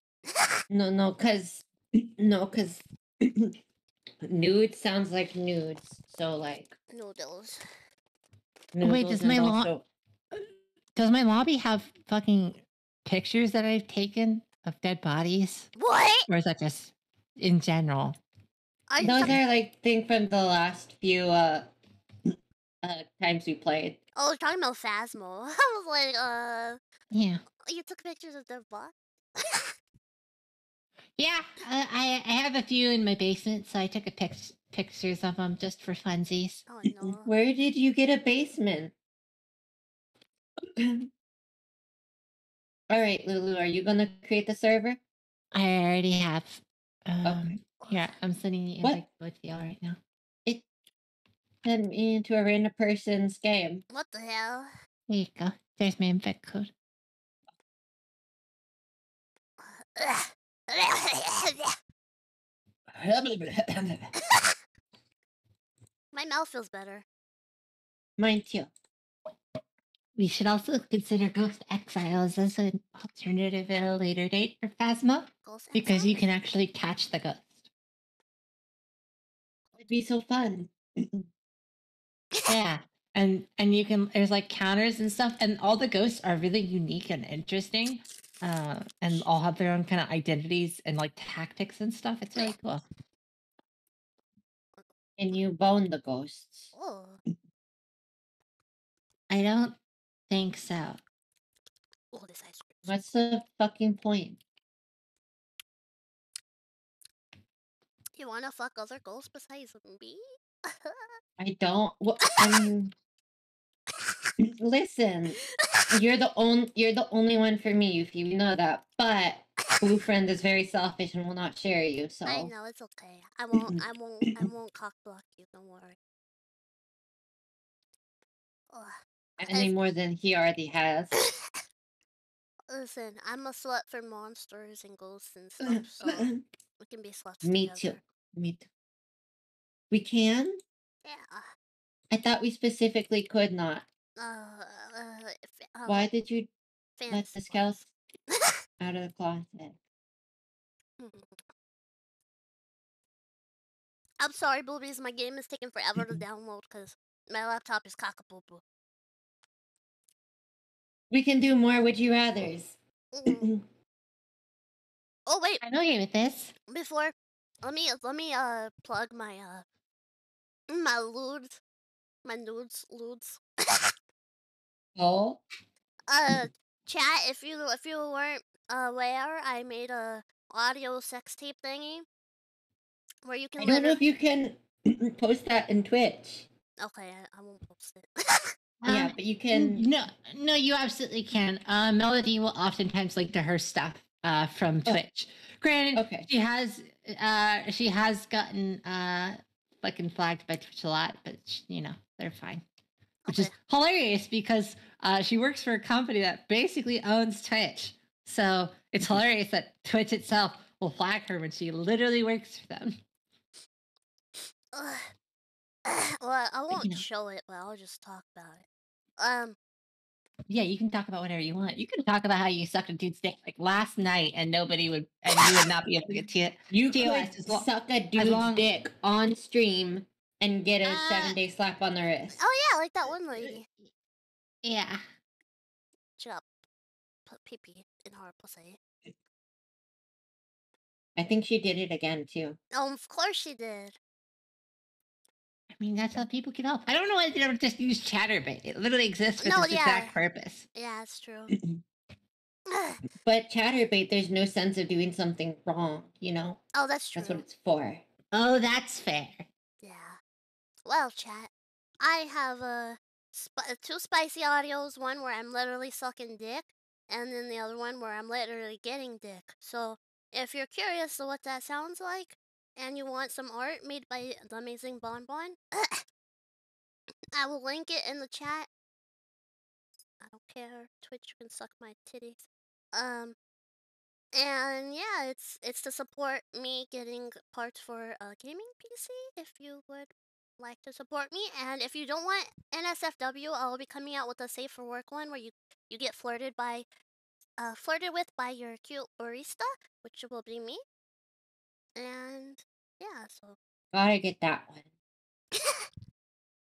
No, no, cause no, cause nude sounds like nudes. So like Noodles. Wait, does my lobby also Does my lobby have fucking pictures that I've taken of dead bodies, What? or is that just in general? Are you those talking- are like thing from the last few uh uh times we played. Oh, talking about Phasmo. I was like, uh, Yeah, you took pictures of their butt? yeah. Uh, I I have a few in my basement, so I took a pic- pictures of them just for funsies. oh no. Where did you get a basement? All right, Lulu, are you gonna create the server? I already have. Um, Okay. Yeah, I'm sending the What? invite code to y'all right now. Send me into a random person's game. What the hell? There you go. There's my invite code. My mouth feels better. Mine too. We should also consider Ghost Exiles as an alternative at a later date for Phasmo Ghost because exile? you can actually catch the ghost. It'd be so fun. Yeah. And and you can there's like counters and stuff and all the ghosts are really unique and interesting. Uh and all have their own kind of identities and like tactics and stuff. It's really cool. And you bone the ghosts. Oh, I don't think so. oh, this ice cream. What's the fucking point? You wanna fuck other ghosts besides me? I don't. What? I mean, Listen, you're the only you're the only one for me, if you know that. But Boo Friend is very selfish and will not share you. So I know it's okay. I won't. I won't. I won't cock block you. Don't worry. Ugh. any more than he already has. Listen, I'm a slut for monsters and ghosts and stuff, so we can be sluts. Me too. Me too. We can? Yeah. I thought we specifically could not. Uh, uh, Why did you let the sluts. out of the closet? I'm sorry, boobies. My game is taking forever to download because my laptop is cockapoo. We can do more would you rathers. Mm. oh wait, I'm okay with this. before let me let me uh plug my uh my lewds my nudes lewds oh, uh chat if you if you weren't aware i made a audio sex tape thingy where you can I don't know if you can post that in Twitch. okay I, I won't post it yeah, Um, but you can. No, no, you absolutely can. Uh, Melody will oftentimes link to her stuff uh, from Oh. Twitch. Granted, Okay. she has uh, she has gotten uh, fucking flagged by Twitch a lot, but sh- you know they're fine. Which is hilarious because uh, she works for a company that basically owns Twitch. So it's hilarious that Twitch itself will flag her when she literally works for them. Well i won't know. show it but i'll just talk about it um Yeah, you can talk about whatever you want. You can talk about how you sucked a dude's dick like last night, and nobody would, and you would not be able to get to it. You TOS, could suck a dude's long- dick on stream and get a Uh, seven day slap on the wrist. oh yeah like that one lady Yeah. she got put pee pee in her pussy I think she did it again too. oh of course she did I mean, that's how people get off. I don't know why they don't just use Chaturbate. It literally exists for No, this yeah. exact purpose. yeah it's true but Chaturbate, there's no sense of doing something wrong, you know? oh that's true That's what it's for. Oh, that's fair. Yeah. Well, chat, I have uh, sp- uh, two spicy audios. One where I'm literally sucking dick, and then the other one where I'm literally getting dick. So if you're curious to what that sounds like, and you want some art made by the amazing Bon Bon, I will link it in the chat. I don't care. Twitch can suck my titties. Um. And yeah, it's it's to support me getting parts for a gaming PC. If you would like to support me, and if you don't want NSFW, I'll be coming out with a safe for work one where you you get flirted by, uh, flirted with by your cute barista, which will be me. And yeah, so Gotta get that one.